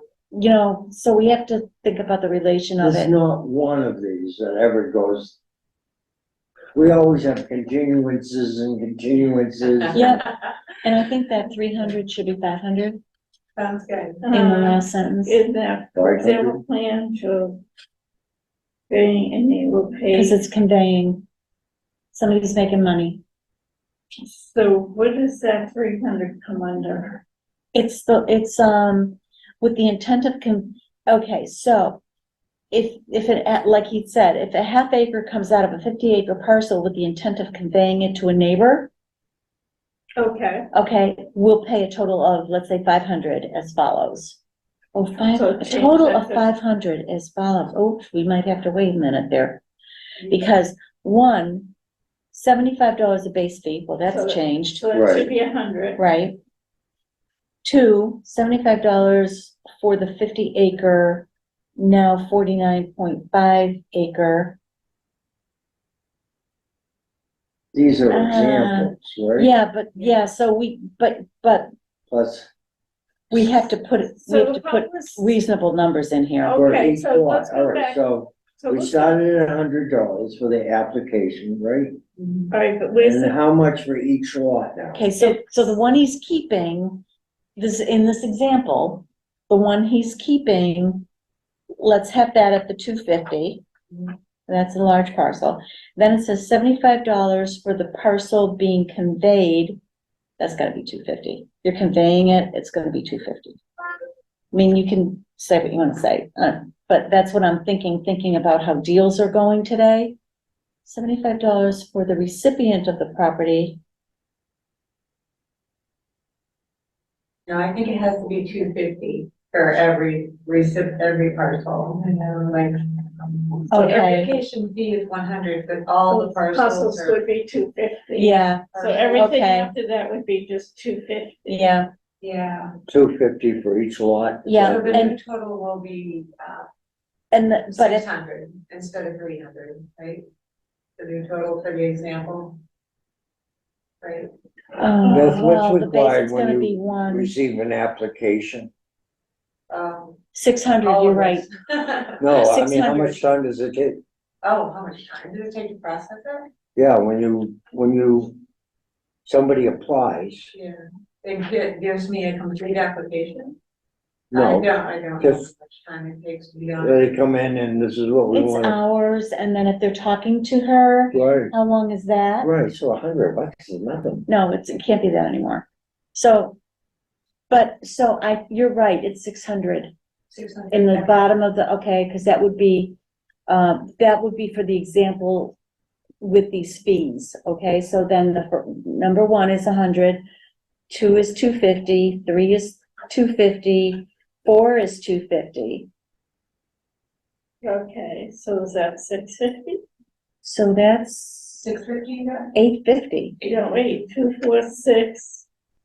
You know, so we have to think about the relation of There's it. not one of these that ever goes. We always have continuances and continuances. Yeah, and I think that three hundred should be five hundred Sounds good. in the last sentence, Is that, for example, plan to pay and they will because pay, it's conveying somebody's making money. so what does that three hundred come under? It's the, it's, um, with the intent of, con- okay, so if, if it, a- like he said, if a half acre comes out of a fifty acre parcel with the intent of conveying it to a neighbor, Okay, okay, we'll pay a total of, let's say, five hundred as follows. Or five, So a change total that of to- five hundred as follows. Oh, we might have to wait a minute there. Because one, seventy-five dollars a base fee, well, So- that's changed. so it should be a hundred, Right. Two, seventy-five dollars for the fifty acre, now forty-nine point five acre. These are Uh-huh. Ah, examples, right? Yeah, but, yeah, so we, but, but Plus, we have to put, we so have to the put was. reasonable numbers in here. for Okay, each so lot, let's go all right, back. so so we let's- started at a hundred dollars for the application, right? All right, but where's, And how much for each lot now? Okay, so, so the one he's keeping, this, in this example, the one he's keeping, let's have that at the two fifty. That's a large parcel. Then it says seventy-five dollars for the parcel being conveyed. That's gotta be two fifty. You're conveying it, it's gonna be two fifty. I mean, you can say what you wanna say, uh, but that's what I'm thinking, thinking about how deals are going today. Seventy-five dollars for the recipient of the property. No, I think it has to be two fifty for every recip, every parcel, you know, like. so Okay. Application fee is one hundred, but all the parcels parcels are. would be two fifty. Yeah, So everything Okay. after that would be just two fifty. yeah, Yeah, Two fifty for each lot? Yeah, so the and- new total will be, uh, and, the- but six if, hundred instead of three hundred, right? The new total for the example. Right, oh, That's what's well, the required basic's when gonna you be one, Receive an application? um. six hundred, all you're of right. us. No, I mean, how 600. much time does it take? Oh, how much time did it take to process that? Yeah, when you, when you, somebody applies, Yeah, it gi- gives me a complete application. I no, don't, I don't know how just- much time it takes to be on. they come in and this is what we It's want. hours, and then if they're talking to her, Right, how long is that? right, so a hundred bucks is nothing. No, it's, it can't be that anymore. So, but, so I, you're right, it's six hundred Six hundred. in the bottom of the, okay, because that would be, uh, that would be for the example with these fees, okay? So then the, fir- number one is a hundred, two is two fifty, three is two fifty, four is two fifty. Okay, so is that six fifty? So that's Six fifty, yeah? eight fifty, Yeah, wait, two, four, six,